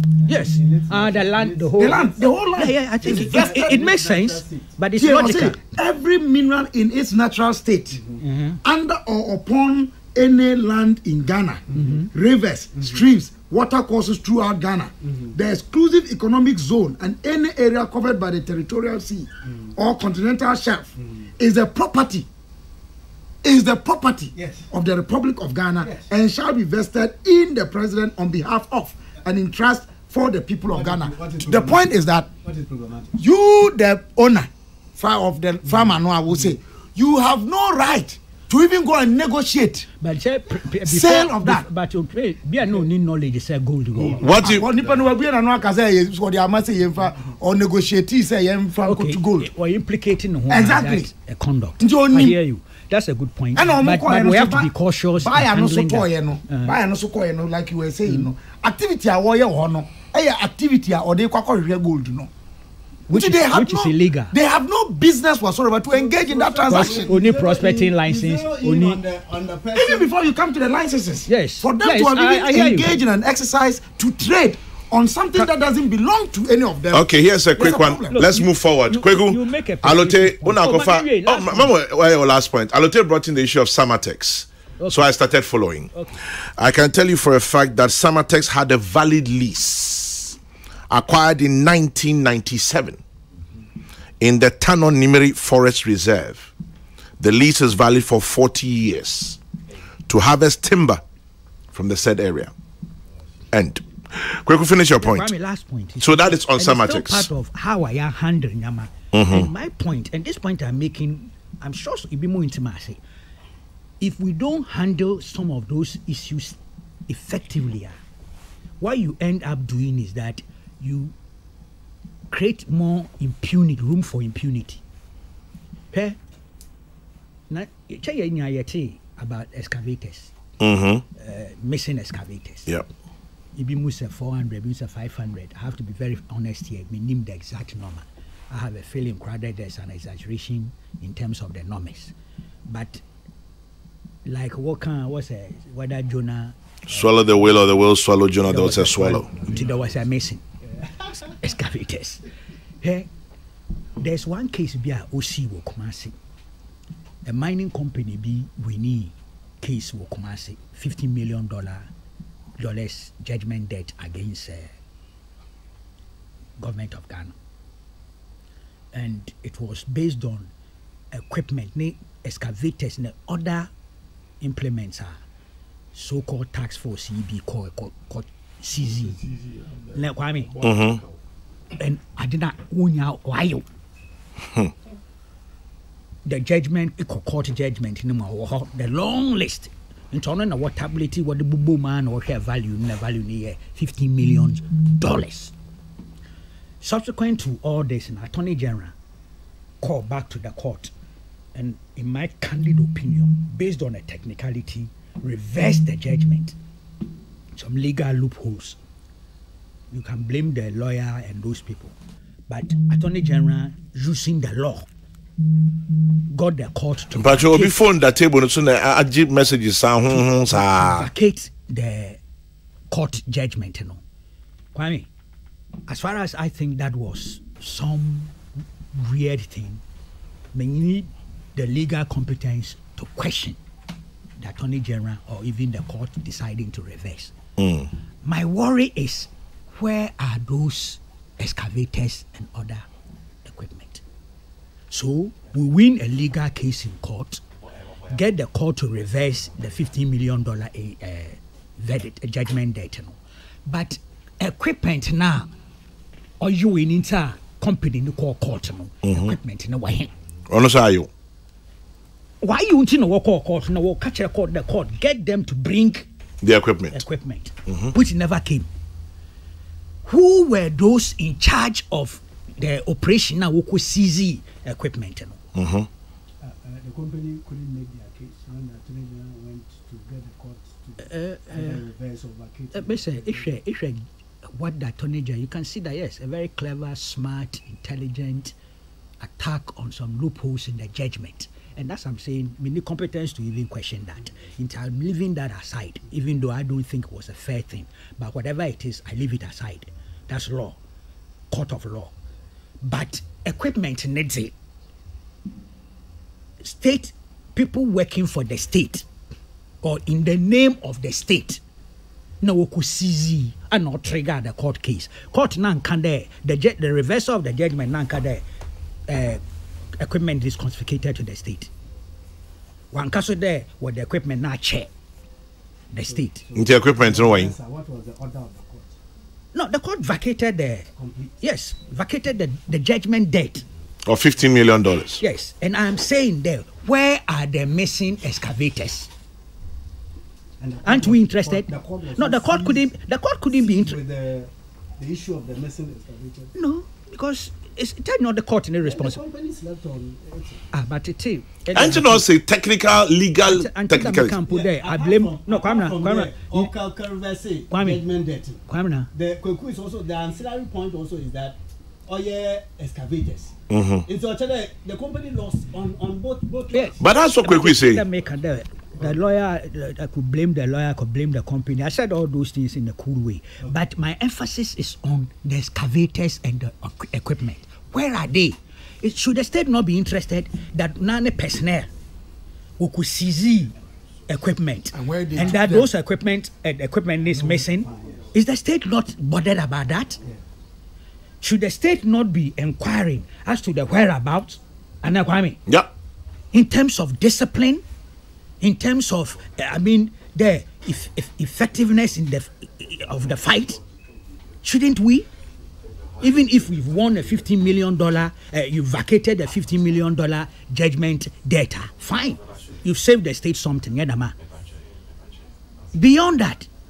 yes uh, the land the whole the land, the whole land. yeah yeah i think it, it, it, it makes sense but it's Yeah, logical every mineral in its natural state, under or upon any land in Ghana, rivers, streams, water courses throughout Ghana, mm-hmm. the exclusive economic zone, and any area covered by the territorial sea mm-hmm. or continental shelf mm-hmm. is the property. Is the property Yes. of the Republic of Ghana Yes. and shall be vested in the president on behalf of and in trust for the people of What is- Ghana. what is The point is that is you the owner of the farmer no i will say you have no right to even go and negotiate but sɛ pre- pre- Sale before- of that. but okay bi a no need knowledge sɛ gold wɔ hɔ. What if Well, nipa no wabue na no aka sɛ yɛ wɔde ama sɛ yɛmfa or negotiate sɛ yɛmfa okay nkɔtu gold or implicating who Exactly. a conduct Nti I onim. hear you that's a good point. ɛna ɔmo but, kɔɛ but no we so have to ba- be cautious. in buyer no so handling that. kɔɔyɛ no Uh, buyer no so kɔɔyɛ no like you were saying no activity a wɔyɛ wɔ hɔ no ɛyɛ activity a ɔde kɔ akɔhwehwɛ gold no. Which Nti is- they have which is no- illegal. they have no business whatsoever to engage in that Pros- transaction. only prospecting license, Zero in only on the, on the even before you come to the licenses. Yes. For them Yes, to have I- even I hear you. in an exercise to trade on something that doesn't belong to any of them. Okay, here's a quick a one. Look, Let's you- move forward. you- Kweku, you make a Alote, specific point. Una Oh, Kofa. Mami, Oh, last ma- Mama, why your last point? Alote brought in the issue of Samartex. So I started following. Okay. I can tell you for a fact that Samartex had a valid lease acquired in 1997 in the Tanon Nimeri Forest Reserve. The lease is valid for 40 years to harvest timber from the said area. End. Kweku, finish your point. Last point. So that is on And it's part of how I am handling Yama. Mm-hmm. And my point, and this point I'm making, I'm sure it'll be more intimacy. If we don't handle some of those issues effectively, ah, what you end up doing is that you create more impunity, room for impunity. Hwɛ, na kyɛ yɛ yɛte about excavators, Mm-hmm. uh, missing excavators. Yep. ebi mu sɛ 400 ebi mu sɛ 500 i have to be very honest here menim the exact number i have a feeling crowded there's an exaggeration in terms of the numbers but like what kind what's a whether jonah Swallow the whale or the whale swallow Jonah. There was a swallow. nti there was a missing excavators hey, there's one case bi a osi wɔ kumase a mining company bi winni case wɔ kumase 50 million dollar dollars judgment debt against uh, government of ghana. And it was based on equipment ne excavators ne other implements a so-called tax force yi bi kɔ kɔ kɔ cz ne kwame and ade na wonya wayo the judgment ikɔ court judgment a the long list. Nti ɔno na wɔ tablet wɔde the mu man or wɔhwɛ value na value yɛ 15 million dollars. Subsequent to all this an attorney general called back to the court and in my candid opinion based on a technicality reverse the judgment. Some legal loopholes you can blame the lawyer and those people. But attorney general using the law got the court to Mpacho obi vacate- phone that table so na agye messages sa ho ho vacate the court judgment you know. Kwame as far as i think that was some weird thing we need the legal competence to question the attorney general or even the court deciding to reverse. Hmm. My worry is where are those excavators and other equipment so we win a legal case in court, get the court to reverse the fifteen million dollar uh, verdict, uh, judgment debt. You know. But equipment now, or you in into company no call court no equipment no why Ono sa ayo. why you want to know call court no catch a court the court get them to bring The equipment. equipment which never came who were those in charge of the operation now who could seize equipment you know? Uh, uh, the company couldn't make their case when the attorney general went to get the court to either reverse or vacate. Uh, Mr. Ishwe, Ishwe, what the attorney general, you can see that yes, a very clever, smart, intelligent attack on some loopholes in the judgment. And that's what I'm saying, we need competence to even question that. And I'm leaving that aside, even though I don't think it was a fair thing. But whatever it is, I leave it aside. That's law, court of law. But equipment needs it. State people working for the state or in the name of the state na wɔkɔ seize ana ɔtrigger the court case court na dɛ the, the reversal of the judgment na dɛ uh, equipment is confiscated to the state wanka so dɛ wɔ the equipment na akyɛ the state Nti equipment no why? Sir, what was the order of the court? no the court vacated the Complete. yes vacated the, the judgment debt Of 15 million dollars. yes and i'm saying there where are the missing excavators And the aren't we interested the court was no the court seized couldn't the court couldn't be interested with the, the issue of the missing excavators. No, because it's tell not the court in The responsible. company slept on it. Ah, but it is. And you know, say technical, legal, technical. put there, I blame. from- No, apart Kwame, from Kwame, Kwame. now. The Kweku is also the ancillary point also is that oye excavators. Mm-hmm. It's actually the company lost on on both both. Yes. But that's what Kweku is saying. Maker, the, the lawyer, uh, I could blame the lawyer, I could blame the company. I said all those things in a cool way. But my emphasis is on the excavators and the equipment. Where are they? It, should the state not be interested that none personnel who could seize equipment And where they and took that them. those equipment uh, equipment is missing? Is the state not bothered about that? Should the state not be inquiring as to the whereabouts? And Kwame, Yeah. in terms of discipline, in terms of, uh, I mean, the if, if effectiveness in the of the fight, shouldn't we? Even if we've won a fifteen million dollar, uh, you vacated a fifteen million dollar judgment data, fine. You've saved the state something, yeah, Dama. Beyond that,